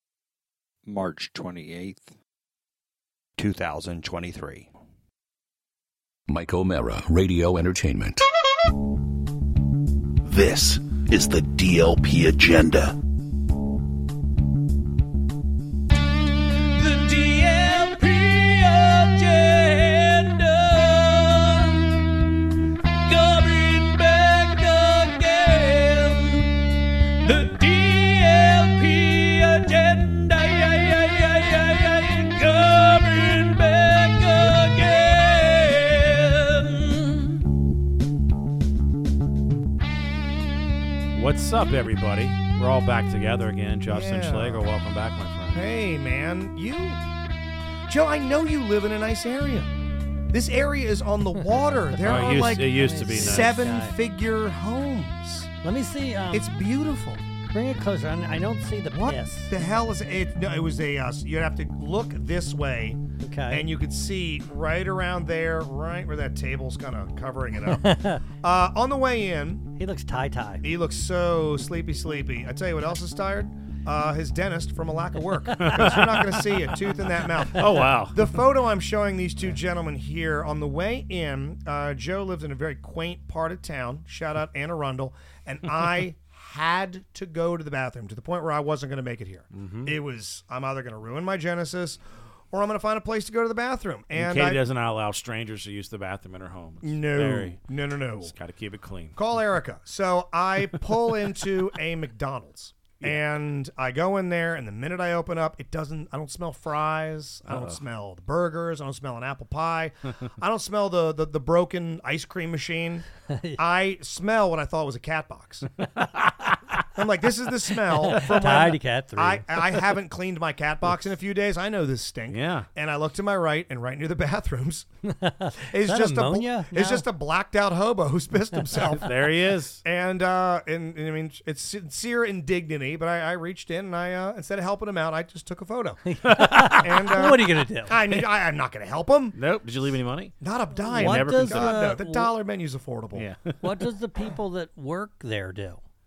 March 28th, 2023. Mike O'Mara, Radio Entertainment. This is the DLP Agenda. The DLP agenda coming back again. The DLP agenda coming back again. What's up, everybody? We're all back together again. Josh Yeah. Schlager, welcome back, my friend. Hey, man, you. Joe, I know you live in a nice area. This area is on the water. There Oh, it are used- like it used to be nice. seven Guy. figure homes. Let me see. Um, It's beautiful. bring it closer. I'm, I don't see the What piss. the hell is it? No, it was a. Uh, you'd have to look this way, Okay. and you could see right around there, right where that table's kind of covering it up. uh, on the way in, he looks tie tie. he looks so sleepy, sleepy. I tell you what else is tired? Uh, his dentist from a lack of work. 'Cause you're not going to see a tooth in that mouth. Oh, wow. The photo I'm showing these two gentlemen here on the way in, uh, Joe lives in a very quaint part of town. Shout out Anne Arundel. And I had to go to the bathroom to the point where I wasn't going to make it here. Mm-hmm. It was, I'm either going to ruin my Genesis or I'm going to find a place to go to the bathroom. And Katie I- does not allow strangers to use the bathroom in her home. It's no, Very, no, no, no. just got to keep it clean. Call Erica. So I pull into a McDonald's. And I go in there, and the minute I open up, it doesn't. I don't smell fries. I Uh-huh. don't smell the burgers. I don't smell an apple pie. I don't smell the the, the broken ice cream machine. I smell what I thought was a cat box. I'm like, this is the smell from Tidy when cat three. I I haven't cleaned my cat box in a few days. I know this stink. Yeah. And I look to my right, and right near the bathrooms, is that just ammonia? a bl- it's No. just a blacked out hobo who's pissed himself. There he is. And uh, and, and I mean, it's sincere indignity, but I, I reached in and I uh, instead of helping him out, I just took a photo. and uh, what are you gonna do? I, knew- I, I'm not going to help him. Nope. Did you leave any money? Not a dime. What never does uh, God, no, the, the dollar menu's affordable. Yeah. What does the people that work there do?